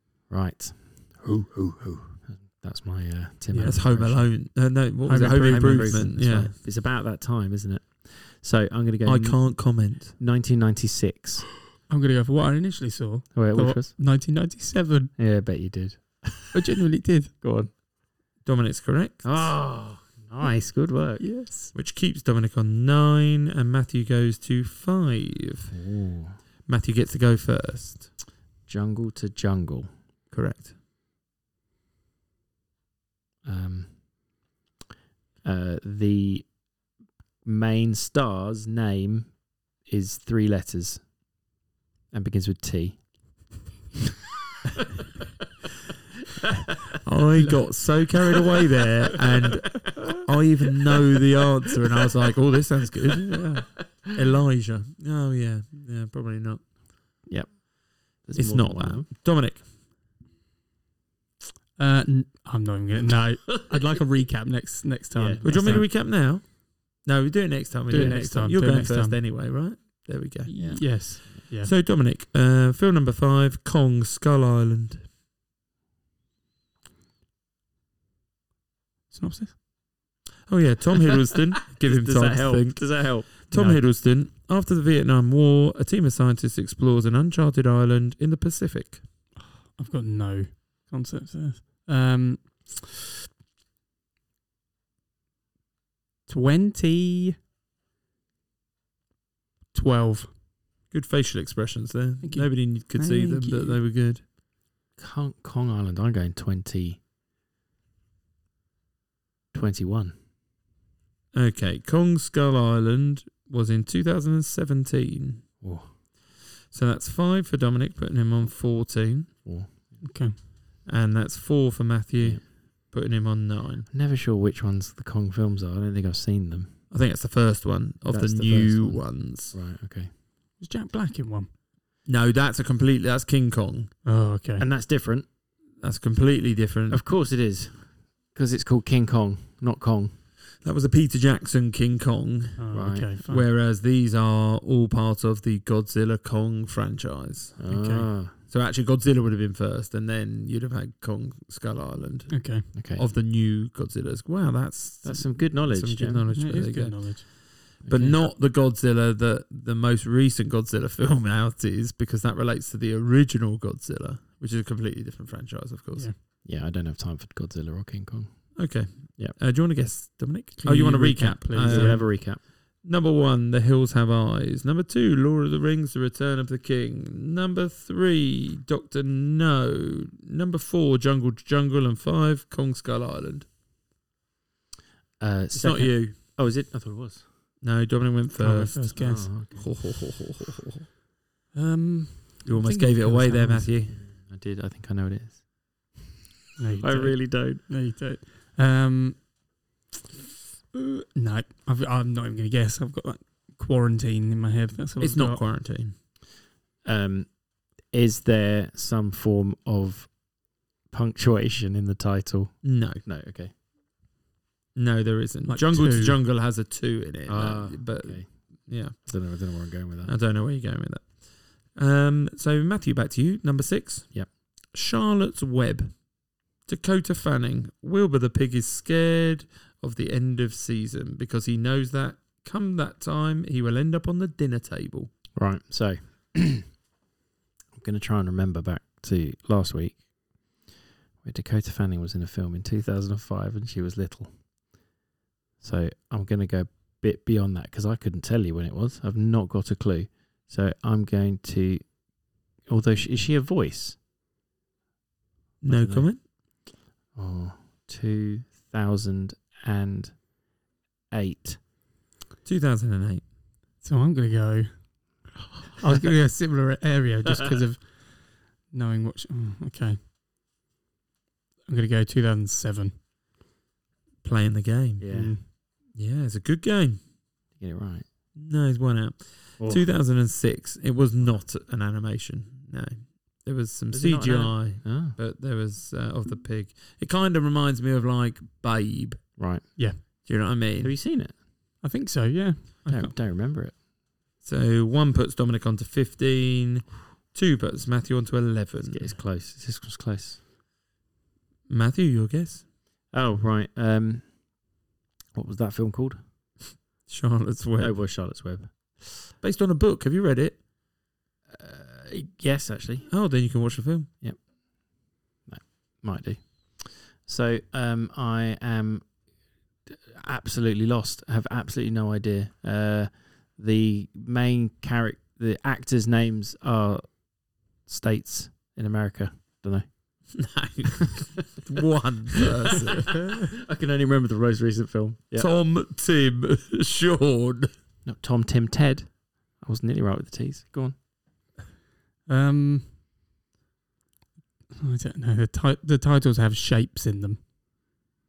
Right. Who, who, who. That's my uh, Tim. Yeah, Allen that's Home impression. Alone. Uh, no, what was it? Home Home Improvement. Improvement. That's Yeah. right. It's about that time, isn't it? So I'm going to go I can't comment. 1996. I'm going to go for what I initially saw. Wait, which Thought was? 1997. Yeah, I bet you did. I genuinely did. Go on. Dominic's correct. Oh, nice. Good work. Yes. Which keeps Dominic on nine and Matthew goes to five. Ooh. Matthew gets to go first. Jungle to jungle. Correct. um, uh, the main star's name is three letters and begins with T. I got so carried away there and I even know the answer and I was like, oh, this sounds good. Yeah. Elijah. Oh, yeah. Yeah, probably not. It's There's more not than one that. of Dominic. Uh, n- I'm not even going to. No. I'd like a recap next next time. Yeah. Would you want me to recap now? No, we do it next time. We do, it next time. You're Do it going next first time. anyway, right? There we go. Yeah. Yes. Yeah. So, Dominic, uh, film number five Kong Skull Island. Synopsis. Oh, yeah. Tom Hiddleston. Give him Does time that to help? think. Does that help? Tom No. Hiddleston. After the Vietnam War, a team of scientists explores an uncharted island in the Pacific. I've got no concept of this. Um, Twenty twelve. Good facial expressions there. Thank you. Nobody could see them, Thank but you. they were good. Kong, Kong Island. I'm going 20. 21. Okay, Kong Skull Island was in 2017. Oh, So that's five for Dominic, putting him on 14. oh. And that's four for Matthew, Yeah. putting him on nine. Never sure which ones the Kong films are. I don't think I've seen them. I think that's the first one of That's the, the new first one. ones. Right, okay. Was Jack Black in one? No, that's a completely that's King Kong. Oh, okay. And that's different. That's completely different. Of course it is. Because it's called King Kong, not Kong. That was a Peter Jackson King Kong, oh, right. okay, fine. whereas these are all part of the Godzilla Kong franchise. Okay. Ah, So actually, Godzilla would have been first, and then you'd have had Kong Skull Island okay. okay. of the new Godzillas. Wow, that's That's some good knowledge. some Jem. good knowledge. It but is there you good go. knowledge. But Okay. not the Godzilla that the most recent Godzilla film out is, because that relates to the original Godzilla, which is a completely different franchise, of course. Yeah. Yeah, I don't have time for Godzilla or King Kong. Okay. Yeah. Uh, do you want to guess, Dominic? Can oh, you, you want to recap, recap, please? Um, So we'll have a recap. Number one, The Hills Have Eyes. Number two, Lord of the Rings, The Return of the King. Number three, Doctor No. Number four, Jungle to Jungle. And five, Kong Skull Island. Uh, It's second- not you. Oh, is it? I thought it was. No, Dominic went Oh, my first. first guess. Oh, okay. Um, You almost Think gave it Hills away Have there, Eyes. Matthew. I did. I think I know what it is. no, you I don't. really don't. No, you don't. Um, uh, no, I've, I'm not even going to guess. I've got that quarantine in my head. That's all It's I've not got. quarantine. Um, is there some form of punctuation in the title? No, No. Okay. no, there isn't. Like jungle to two. Jungle has a two in it. Ah, that- but okay. yeah, I don't know. I don't know where I'm going with I that. don't know where you're going with that. Um, so Matthew, back to you. Number six. Yep. Charlotte's Web. Dakota Fanning. Wilbur the pig is scared of the end of season because he knows that come that time he will end up on the dinner table. Right. So I'm going to try and remember back to last week where Dakota Fanning was in a film in 2005 and she was little. So I'm going to go a bit beyond that because I couldn't tell you when it was. I've not got a clue. So I'm going to. Although, she, is she a voice? No don't know. comment. Oh, 2008. 2008. So I'm going to go. I was going to go similar area just because of knowing what. She, oh, okay. I'm going to go 2007. Playing the game. Yeah. Mm. Yeah, it's a good game. Get it right. No, he's one out. 2006. It was not an animation. No, there was some Was it not an CGI, Ah, but there was uh, of the pig. It kind of reminds me of like Babe. right. Do you know what I mean? Have you seen it? I think so, yeah. I Don't, don't remember it. So one puts Dominic onto 15, two puts Matthew onto 11. It's close. This was close. Matthew, your guess? Oh right. Um, what was that film called? Charlotte's Web. Oh, it was Charlotte's Web. Oh. Based on a book. Have you read it? Uh, yes, actually, Oh, then you can watch the film. might do. So um, I am absolutely lost. I have absolutely no idea. Uh, the main character, the actors' names are states in America. No. one person. I can only remember the most recent film. Yeah. Tom, Tim, Sean. no, Tom, Tim, Ted. I was nearly right with the T's. Go on. Um, I don't know. The, ti- the titles have shapes in them.